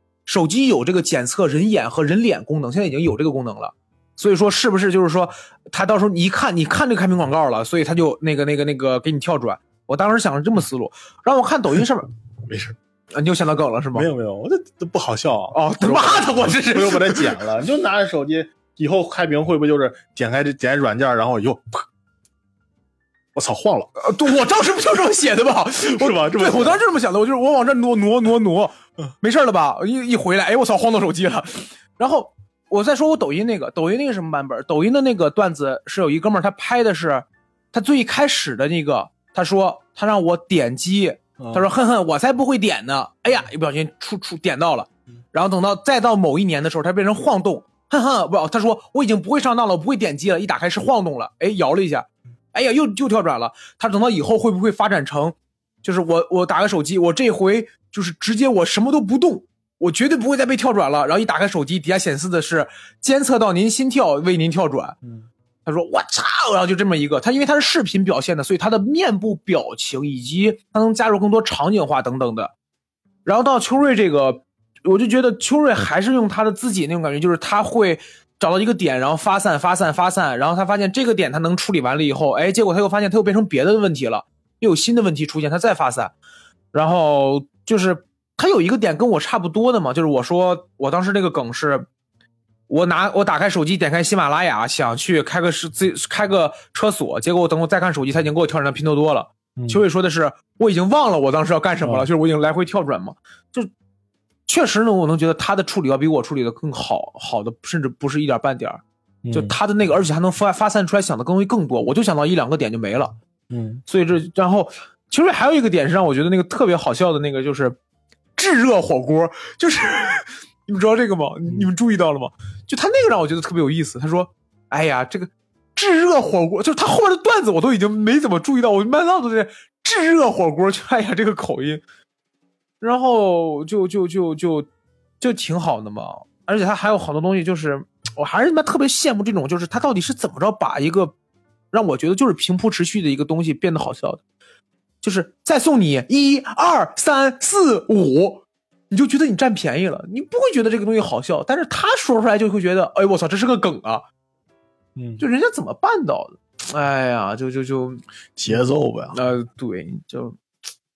手机有这个检测人眼和人脸功能，现在已经有这个功能了。所以说，是不是就是说，他到时候你一看，你看这个开屏广告了，所以他就那个那个那个给你跳转。我当时想是这么思路，让我看抖音上面，没事，啊，你又想到梗了是吗？没有没有，我这这不好笑啊。哦，他妈的，我这是不用把它剪 了，你就拿着手机，以后开屏会不会就是点开这点开软件，然后又，啪我操晃了，呃 对，我当时不就这么写的吗？我 是吧这么对，我当时就这么想的，我就是我往这挪挪挪挪，没事了吧？一一回来，哎，我操，晃到手机了。然后我再说我抖音那个，抖音那个什么版本？抖音的那个段子是有一哥们儿他拍的是，他最一开始的那个，他说他让我点击他说：“恨恨，我才不会点呢！哎呀，一不小心出出点到了，然后等到再到某一年的时候，它变成晃动。恨恨，不，他说我已经不会上当了，我不会点击了，一打开是晃动了，哎，摇了一下，哎呀，又又跳转了。他等到以后会不会发展成，就是我我打开手机，我这回就是直接我什么都不动，我绝对不会再被跳转了。然后一打开手机，底下显示的是监测到您心跳，为您跳转。”嗯他说我操，然后就这么一个，他因为他是视频表现的，所以他的面部表情以及他能加入更多场景化等等的。然后到秋瑞这个，我就觉得秋瑞还是用他的自己那种感觉，就是他会找到一个点，然后发散、发散、发散，然后他发现这个点他能处理完了以后，哎，结果他又发现他又变成别的问题了，又有新的问题出现，他再发散，然后就是他有一个点跟我差不多的嘛，就是我说我当时那个梗是，我拿我打开手机，点开喜马拉雅，想去开个是自开个车锁，结果我等我再看手机，他已经给我跳转到拼多多了。嗯秋伟说的是，我已经忘了我当时要干什么了，哦就是我已经来回跳转嘛，就确实呢，我能觉得他的处理要比我处理的更好，好的甚至不是一点半点儿，就嗯他的那个，而且还能发发散出来想的东西更多，我就想到一两个点就没了。嗯所以这然后其实还有一个点是让我觉得那个特别好笑的那个就是炙热火锅，就是 你们知道这个吗？你们注意到了吗？就他那个让我觉得特别有意思。他说：“哎呀，这个炙热火锅，就是他后面的段子我都已经没怎么注意到，我满脑子是炙热火锅，就哎呀这个口音，然后就就就就就挺好的嘛。而且他还有好多东西，就是我还是他妈特别羡慕这种，就是他到底是怎么着把一个让我觉得就是平铺持续的一个东西变得好笑的，就是再送你一二三四五，你就觉得你占便宜了，你不会觉得这个东西好笑，但是他说出来就会觉得，哎我操，这是个梗啊！嗯，就人家怎么办到的？哎呀，就就就，节奏呗，呃，对，就